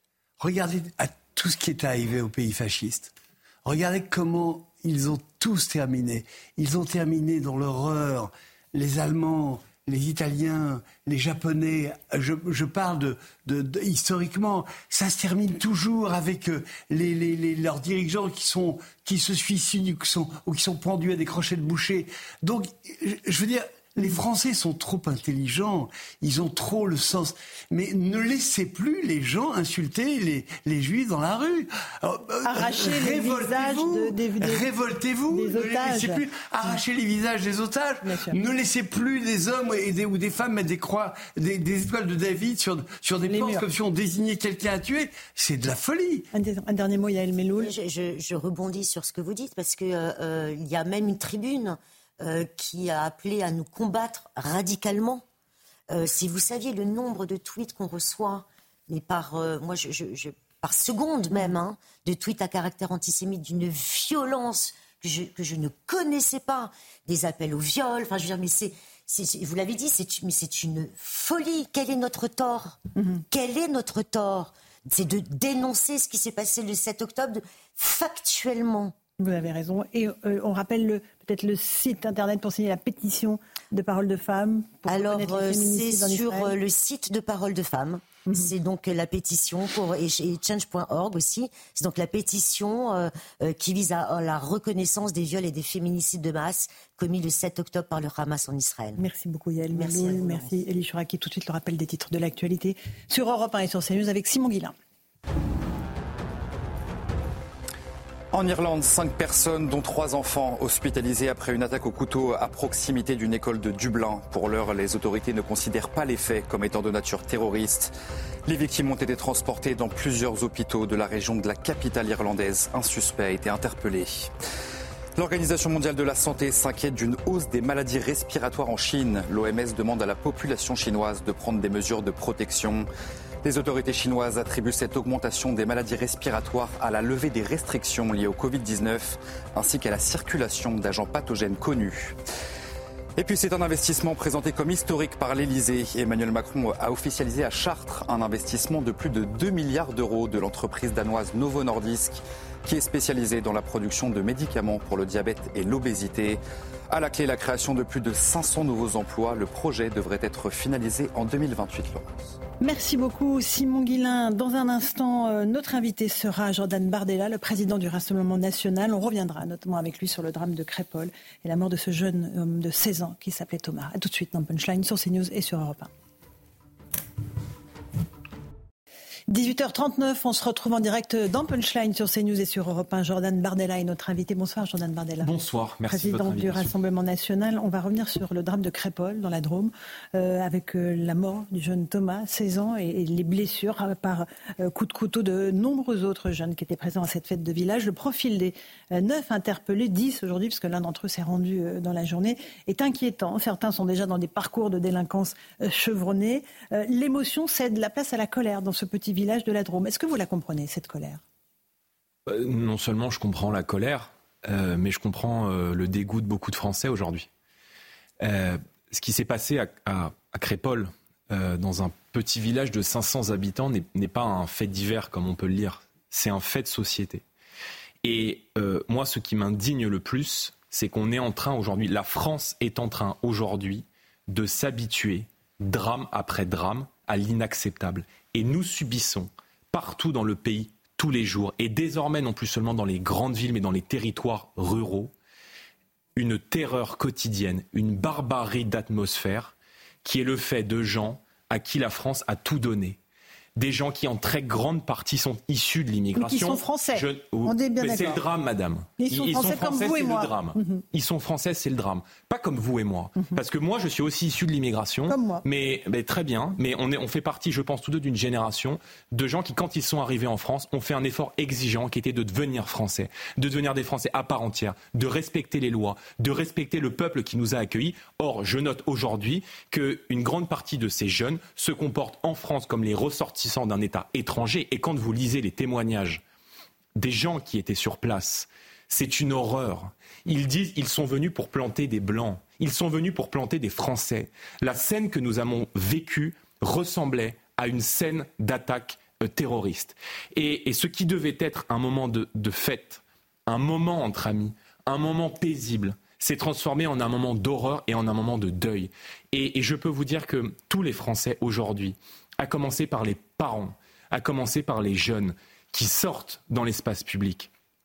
Regardez à tout ce qui est arrivé au pays fasciste. Regardez comment ils ont tous terminé. Ils ont terminé dans l'horreur. Les Allemands, les Italiens, les Japonais, je, parle de, historiquement, ça se termine toujours avec euh, les, leurs dirigeants qui sont qui se suicident ou qui sont pendus à des crochets de boucher. Donc, je veux dire, les Français sont trop intelligents, ils ont trop le sens. Mais ne laissez plus les gens insulter les, les Juifs dans la rue. Euh, arracher les visages des, Révoltez-vous. Ne laissez plus arracher les visages des otages. Ne laissez plus des hommes et des, ou des femmes mettre des croix, des, étoiles de David sur, sur des portes comme si on désignait quelqu'un à tuer. C'est de la folie. Un, dernier mot, Yael Meloul. Je, je, rebondis sur ce que vous dites parce qu'il euh, euh, il y a même une tribune euh, qui a appelé à nous combattre radicalement. si vous saviez le nombre de tweets qu'on reçoit, mais par, moi, je, par seconde même, hein, de tweets à caractère antisémite d'une violence que je, que je, ne connaissais pas, des appels au viol. Enfin, je veux dire, mais c'est, vous l'avez dit, c'est, mais c'est une folie. Quel est notre tort? Mhm. Quel est notre tort? C'est de dénoncer ce qui s'est passé le 7 octobre factuellement. Vous avez raison. Et euh, on rappelle peut-être le site internet pour signer la pétition de Parole de Femmes. Alors, euh, c'est sur euh, le site de Parole de Femmes. Mhm. C'est donc la pétition pour et, change.org aussi. C'est donc la pétition qui vise à, la reconnaissance des viols et des féminicides de masse commis le 7 octobre par le Hamas en Israël. Merci beaucoup Yael Merci, merci Elie Chouraki. Tout de suite le rappel des titres de l'actualité sur Europe 1 et sur CNews avec Simon Guillain. En Irlande, cinq personnes, dont trois enfants, hospitalisés après une attaque au couteau à proximité d'une école de Dublin. Pour l'heure, les autorités ne considèrent pas les faits comme étant de nature terroriste. Les victimes ont été transportées dans plusieurs hôpitaux de la région de la capitale irlandaise. Un suspect a été interpellé. L'Organisation mondiale de la santé s'inquiète d'une hausse des maladies respiratoires en Chine. L'OMS demande à la population chinoise de prendre des mesures de protection. Les autorités chinoises attribuent cette augmentation des maladies respiratoires à la levée des restrictions liées au Covid-19 ainsi qu'à la circulation d'agents pathogènes connus. Et puis c'est un investissement présenté comme historique par l'Elysée. Emmanuel Macron a officialisé à Chartres un investissement de plus de 2 milliards d'euros de l'entreprise danoise Novo Nordisk qui est spécialisée dans la production de médicaments pour le diabète et l'obésité. À la clé, la création de plus de 500 nouveaux emplois. Le projet devrait être finalisé en 2028. Merci beaucoup Simon Guillain. Dans un instant, euh, notre invité sera Jordan Bardella, le président du Rassemblement national. On reviendra notamment avec lui sur le drame de Crépol et la mort de ce jeune homme de 16 ans qui s'appelait Thomas. A tout de suite dans Punchline sur CNews et sur Europe 1. 18h39, on se retrouve en direct dans Punchline sur CNews et sur Europe 1. Jordan Bardella est notre invité. Bonsoir Jordan Bardella. Bonsoir, merci Président du Rassemblement national. On va revenir sur le drame de Crépol dans la Drôme euh, avec euh, la mort du jeune Thomas, 16 ans, et, les blessures euh, par coup de couteau de nombreux autres jeunes qui étaient présents à cette fête de village. Le profil des neuf interpellés, 10 aujourd'hui, parce que l'un d'entre eux s'est rendu dans la journée, est inquiétant. Certains sont déjà dans des parcours de délinquance chevronnés. L'émotion cède la place à la colère dans ce petit village de la Drôme. Est-ce que vous la comprenez, cette colère? Euh, Non seulement je comprends la colère, euh, mais je comprends euh, le dégoût de beaucoup de Français aujourd'hui. ce qui s'est passé à, Crépole, dans un petit village de 500 habitants, n'est pas un fait divers comme on peut le lire. C'est un fait de société. Et moi, ce qui m'indigne le plus, c'est qu'on est en train aujourd'hui, la France est en train aujourd'hui de s'habituer, drame après drame, à l'inacceptable. Et nous subissons partout dans le pays, tous les jours, et désormais non plus seulement dans les grandes villes, mais dans les territoires ruraux, une terreur quotidienne, une barbarie d'atmosphère qui est le fait de gens à qui la France a tout donné, des gens qui en très grande partie sont issus de l'immigration. Qui sont français. On est bien c'est le drame, madame. Ils sont français, comme vous et moi. Le drame. Mhm. Ils sont français, c'est le drame. Pas comme vous et moi. Mhm. Parce que moi, je suis aussi issu de l'immigration. Comme moi. Mais, mais, très bien. Mais on, est, on fait partie, je pense, tous deux d'une génération de gens qui, quand ils sont arrivés en France, ont fait un effort exigeant qui était de devenir français, de devenir des Français à part entière, de respecter les lois, de respecter le peuple qui nous a accueillis. Or, je note aujourd'hui qu'une grande partie de ces jeunes se comportent en France comme les ressortissants d'un État étranger. Et quand vous lisez les témoignages des gens qui étaient sur place, c'est une horreur. Ils disent ils sont venus pour planter des blancs, ils sont venus pour planter des Français. La scène que nous avons vécue ressemblait à une scène d'attaque euh, terroriste. Et, ce qui devait être un moment de, fête, un moment entre amis, un moment paisible, s'est transformé en un moment d'horreur et en un moment de deuil. et je peux vous dire que tous les Français aujourd'hui à commencer par les parents, à commencer par les jeunes qui sortent dans l'espace public,